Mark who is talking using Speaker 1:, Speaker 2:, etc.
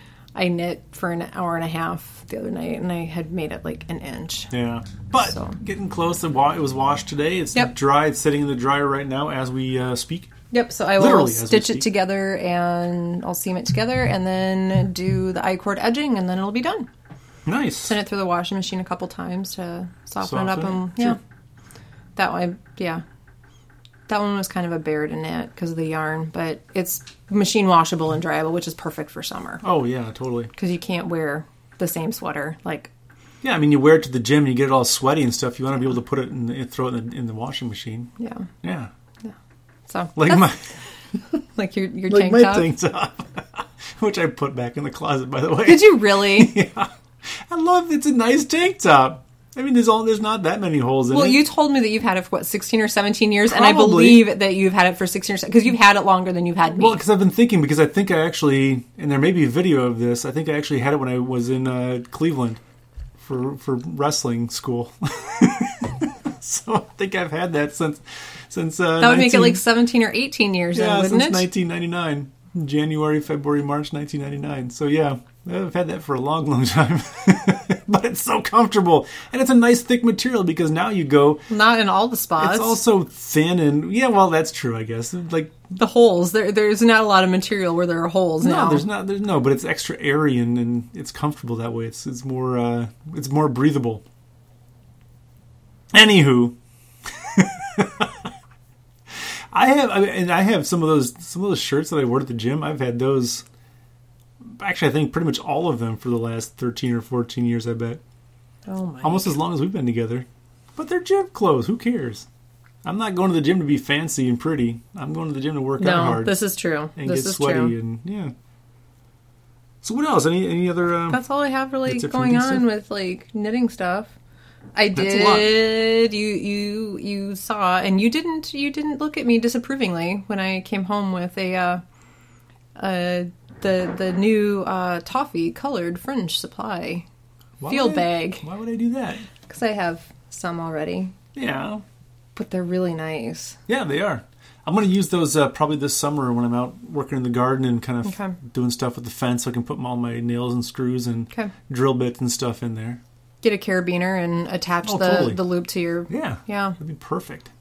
Speaker 1: I knit for an hour and a half the other night and I had made it like an inch.
Speaker 2: Yeah. But
Speaker 1: So-
Speaker 2: getting close. The wa- it was washed today. It's
Speaker 1: Yep.
Speaker 2: dry. It's sitting in the dryer right now as we uh, speak.
Speaker 1: Yep, so I will
Speaker 2: Literally, as we
Speaker 1: stitch
Speaker 2: speak.
Speaker 1: it together and I'll seam it together and then do the I cord edging and then it'll be done.
Speaker 2: Nice.
Speaker 1: Send it through the washing machine a couple times to soften it up
Speaker 2: Soften
Speaker 1: and
Speaker 2: it,
Speaker 1: yeah.
Speaker 2: sure.
Speaker 1: That one yeah. That one was kind of a bear to knit because of the yarn, but it's machine washable and dryable, which is perfect for summer
Speaker 2: Oh yeah, totally.
Speaker 1: because you can't wear the same sweater like
Speaker 2: Yeah, I mean, you wear it to the gym and you get it all sweaty and stuff. You want to be able to put it in, the, throw it in the, in the washing machine.
Speaker 1: yeah.
Speaker 2: Yeah,
Speaker 1: So
Speaker 2: like
Speaker 1: that's-
Speaker 2: my
Speaker 1: like your your
Speaker 2: like
Speaker 1: tank
Speaker 2: my
Speaker 1: top.
Speaker 2: tank top, which I put back in the closet. By the way,
Speaker 1: Did you really?
Speaker 2: I love it's a nice tank top. I mean, there's all there's not that many holes in
Speaker 1: Well,
Speaker 2: it.
Speaker 1: you told me that you've had it for what 16 or 17 years, and I
Speaker 2: Probably.
Speaker 1: believe that you've had it for 16 or 17 because you've had it longer than you've had me.
Speaker 2: Well, because I've been thinking, because I think I actually, and there may be a video of this. I think I actually had it when I was in uh, Cleveland for for wrestling school. so I think I've had that since since uh,
Speaker 1: that would make it
Speaker 2: 19
Speaker 1: like 17 or 18 years,
Speaker 2: yeah,
Speaker 1: then,
Speaker 2: since
Speaker 1: wouldn't it?
Speaker 2: 1999, January, February, March, 1999. So yeah, I've had that for a long, long time. but it's so comfortable, and it's a nice thick material because now you go.
Speaker 1: Not in all the spots.
Speaker 2: It's also thin and yeah, well, that's true, I guess. Like
Speaker 1: the holes. There, there's not a lot of material where there are holes
Speaker 2: No,
Speaker 1: now.
Speaker 2: there's not. There's no, but it's extra airy and, and it's comfortable that way. It's it's more uh, it's more breathable. Anywho, I have I, and I have some of those some of those shirts that I wore at the gym. I've had those. Actually, I think pretty much all of them for the last thirteen or fourteen years. I bet
Speaker 1: oh my!
Speaker 2: almost as long as we've been together. But they're gym clothes. Who cares? I'm not going to the gym to be fancy and pretty. I'm going to the gym to work out
Speaker 1: no,
Speaker 2: hard
Speaker 1: this is true.
Speaker 2: and
Speaker 1: This
Speaker 2: get
Speaker 1: is
Speaker 2: sweaty
Speaker 1: true.
Speaker 2: and yeah. So what else? Any any other? Um,
Speaker 1: That's all I have really
Speaker 2: That's it for
Speaker 1: going
Speaker 2: knitting
Speaker 1: on
Speaker 2: stuff?
Speaker 1: with like knitting stuff. I
Speaker 2: That's a lot.
Speaker 1: did. You you you saw, and you didn't. You didn't look at me disapprovingly when I came home with a uh, a the the new uh, toffee colored French supply
Speaker 2: Why
Speaker 1: field
Speaker 2: would I-
Speaker 1: bag
Speaker 2: Why would I do that?
Speaker 1: because I have some already,
Speaker 2: Yeah.
Speaker 1: but they're really nice.
Speaker 2: Yeah, they are. I'm going to use those uh, probably this summer when I'm out working in the garden and kind of
Speaker 1: Okay.
Speaker 2: doing stuff with the fence. So I can put all my nails and screws and
Speaker 1: Okay.
Speaker 2: drill bits and stuff in there.
Speaker 1: Get a carabiner and attach
Speaker 2: Oh,
Speaker 1: the
Speaker 2: totally.
Speaker 1: the loop to your
Speaker 2: Yeah.
Speaker 1: Yeah.
Speaker 2: That'd be perfect.